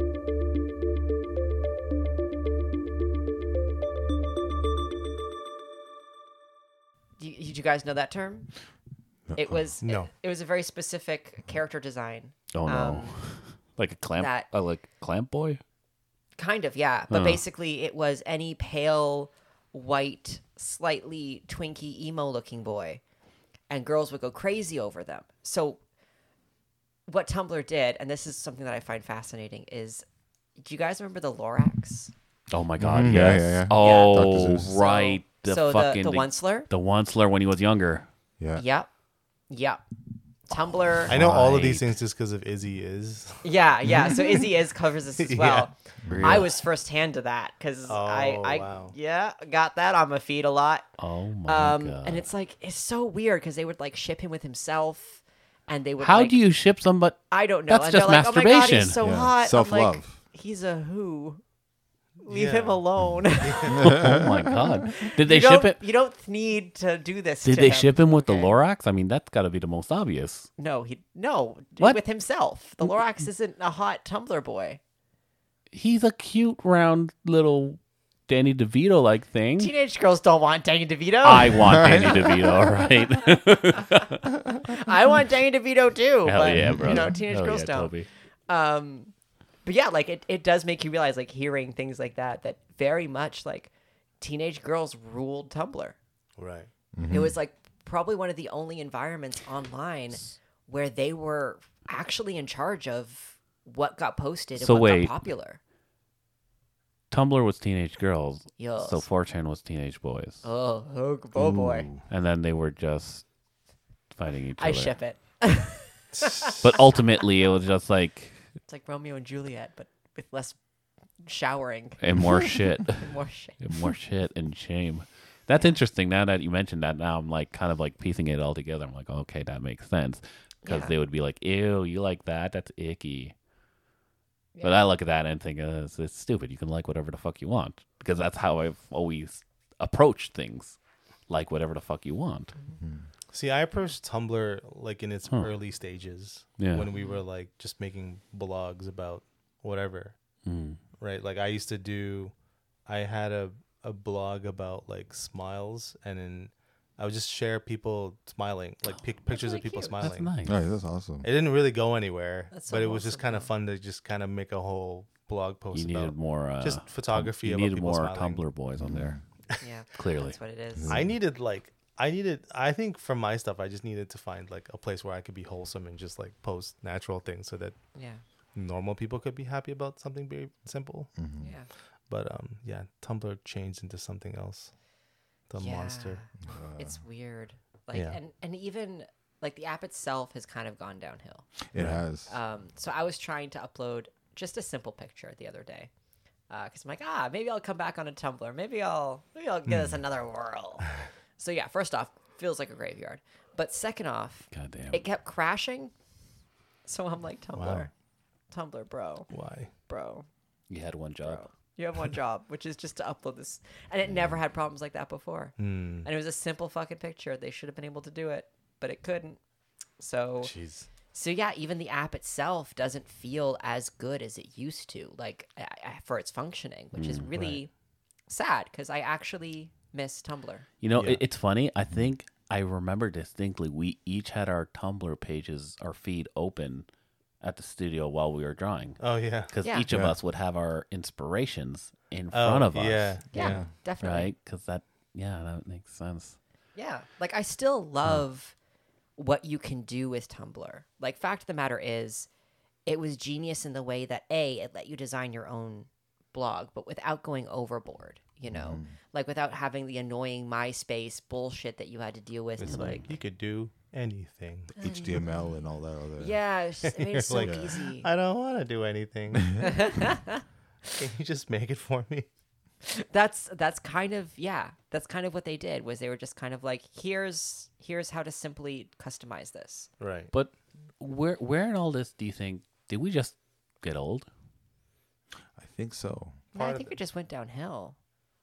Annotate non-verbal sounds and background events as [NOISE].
Did you guys know that term? It was No. It, it was a very specific character design. Don't know. Um, like a clamp, that- uh, like clamp boy. Kind of, yeah. But basically, it was any pale, white, slightly twinky emo looking boy, and girls would go crazy over them. So, what Tumblr did, and this is something that I find fascinating, is do you guys remember the Lorax? Oh my god, Mhm. Yeah, yes. yeah, yeah. Oh Dr. Seuss. right, the so fucking the, the the, Onceler. the Onceler when he was younger. Yeah. Yep. Yep. Tumblr. I know all of these Right. things just because of Izzy is. Yeah, yeah. So Izzy is covers [LAUGHS] this as Yeah. well. I was firsthand to that because I, Oh, I wow. yeah, got that on my feed a lot. Oh my Um, god. and it's like it's so weird because they would like ship him with himself, and they would. How like- do you ship [LAUGHS] somebody? [LAUGHS] I don't know. That's and just they're like, Oh my god, masturbation." he's so Yeah. hot. Self-love. Self-love. he's a who. Leave Yeah. [LAUGHS] him alone. Oh my god. Did they you ship don't, it? You don't need to do this. Did to they him. ship him with the okay? Lorax? I mean, that's got to be the most obvious. No, he no d- What? with himself. The Lorax isn't a hot Tumblr boy. He's a cute, round little Danny DeVito like thing. Teenage girls don't want Danny DeVito. I want [LAUGHS] Danny DeVito, all right? I want Danny DeVito too. Hell but, yeah, bro. You know, teenage Hell girls yeah, don't. Toby. Um, but yeah, like it, it does make you realize, like hearing things like that, that very much like teenage girls ruled Tumblr. Right. Mm-hmm. It was like probably one of the only environments online where they were actually in charge of what got posted and So what wait. got popular. Tumblr was teenage girls. Yes. So 4chan was teenage boys. Oh, oh, oh boy. And then they were just fighting each other. I ship it. But ultimately, it was just like, It's like Romeo and Juliet, but with less showering and more shit. [LAUGHS] and more shit. and more shit and shame. That's interesting. Now that you mentioned that, now I'm like kind of like piecing it all together. I'm like, okay, that makes sense because Yeah. they would be like, "Ew, you like that? That's icky." But I look at that and think, uh, it's, it's stupid. You can like whatever the fuck you want because that's how I've always approached things. Like whatever the fuck you want. See, I approached Tumblr like in its Huh. early stages Yeah. when we were like just making blogs about whatever, Mm. right? Like I used to do, I had a, a blog about like smiles, and then I would just share people smiling, like pic- pictures really of people cute. That's That's smiling. nice. All right, that's awesome. It didn't really go anywhere, That's so but it was just awesome, kind of though. fun to just kind of make a whole blog post You about needed more. Uh, just photography You about needed people more smiling. Tumblr boys on there. Yeah, Clearly. that's what it is. I needed like I needed I think for my stuff I just needed to find like a place where I could be wholesome and just like post natural things so that Yeah, normal people could be happy about something very simple. Mm. yeah, But um yeah, Tumblr changed into something else. The yeah. monster. Uh, It's weird. Like, Yeah. and and even like the app itself has kind of gone downhill. It has. Um, so I was trying to upload just a simple picture the other day because I'm like, ah, maybe I'll come back on a Tumblr. Maybe I'll maybe I'll give Hmm. this another whirl. [LAUGHS] so yeah, first off, feels like a graveyard. But second off, Goddamn. it kept crashing. So I'm like, Tumblr, Tumblr, bro, Why? bro, You had one job. bro. You have one job, which is just to upload this, and it never had problems like that before. And it was a simple fucking picture. They should have been able to do it, but it couldn't. So Jeez. so yeah, even the app itself doesn't feel as good as it used to, like I- I- for its functioning, which is really sad because I actually miss Tumblr. You know, Yeah. it, it's funny. I think I remember distinctly we each had our Tumblr pages, our feed open at the studio while we were drawing Oh yeah. because Yeah. each of Yeah. us would have our inspirations in Oh, front of us. Yeah. Yeah, Yeah. definitely. Right? Because that, yeah, that makes sense. Yeah. Like I still love what you can do with Tumblr. Like fact of the matter is it was genius in the way that A, it let you design your own blog, but without going overboard, you know? Mm-hmm. Like without having the annoying MySpace bullshit that you had to deal with It's to like like, you could do anything. HTML and all that other. Yeah, it's [LAUGHS] just, it made it so uh, Like, uh, easy. I don't want to do anything. Can you just make it for me? that's that's kind of yeah that's kind of what they did was they were just kind of like here's here's how to simply customize this Right. But where, where in all this do you think, did we just get old? I think so. Yeah, I Part of think it just went downhill.